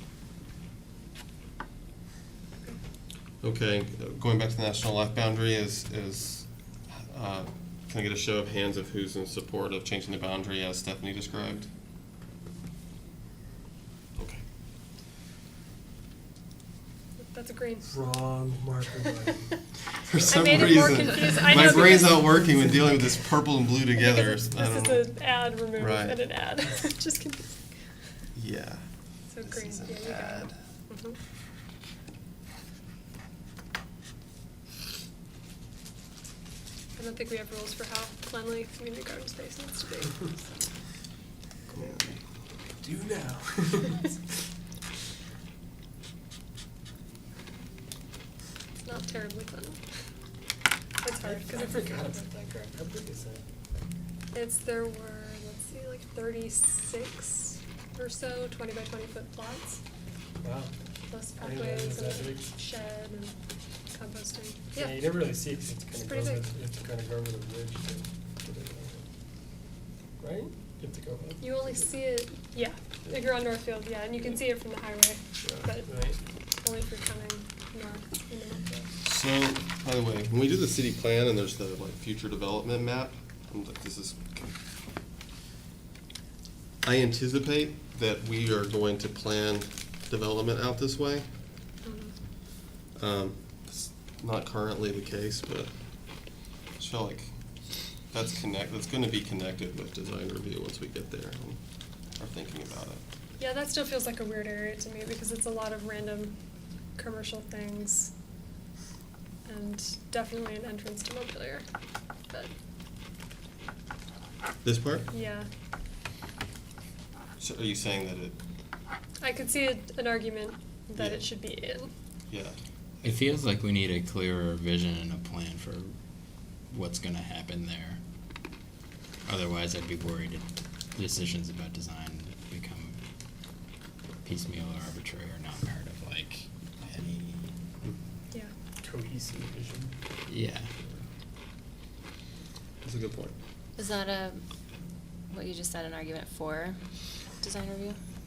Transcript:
Okay, going back to the national life boundary is, is, uh, can I get a show of hands of who's in support of changing the boundary as Stephanie described? Okay. That's a green. Wrong marker. button. For some made it more reason, confused. I my know brain's because- not working with dealing with this purple and blue together. Because I This don't know. is an ad remove Right. and an ad. Just confusing. Yeah. So This green. is an yeah, you got it. ad. Mhm. I don't think we have rules for how cleanly community garden space needs to be. Do now. It's not terribly clean. It's hard because it's I a forgot different about that How big is that? It's, there were, let's see, like thirty-six or so twenty by twenty foot plots. Wow. Plus I didn't realize pathways and it was that a big. shed and composting. Yeah, you never really see it 'cause It's it's kind pretty of goes big. over, it's kind of go over the ridge to to the, right? You have to go up. You only see it, yeah, if you're on Northfield, yeah, and you can see it from the highway, but Right. only if you're coming north, you know. So, by the way, when we do the city plan and there's the like future development map, I'm like, this is. I anticipate that we are going to plan development out this way. Um, it's not currently the case, but I feel like that's connect, that's gonna be connected with design review once we get there and are thinking about it. Yeah, that still feels like a weird area to me because it's a lot of random commercial things and definitely an entrance to Montpelier, but, This part? yeah. So are you saying that it, I could see a- an argument that Yeah. it should be in, yeah, It feels like we need a clearer vision and a plan for what's going to happen there. Otherwise, I'd be worried that decisions about design become piecemeal or arbitrary or not part of like any. yeah. Cohesive vision. Yeah. that's a good point. Is that a, what you just said, an argument for design review?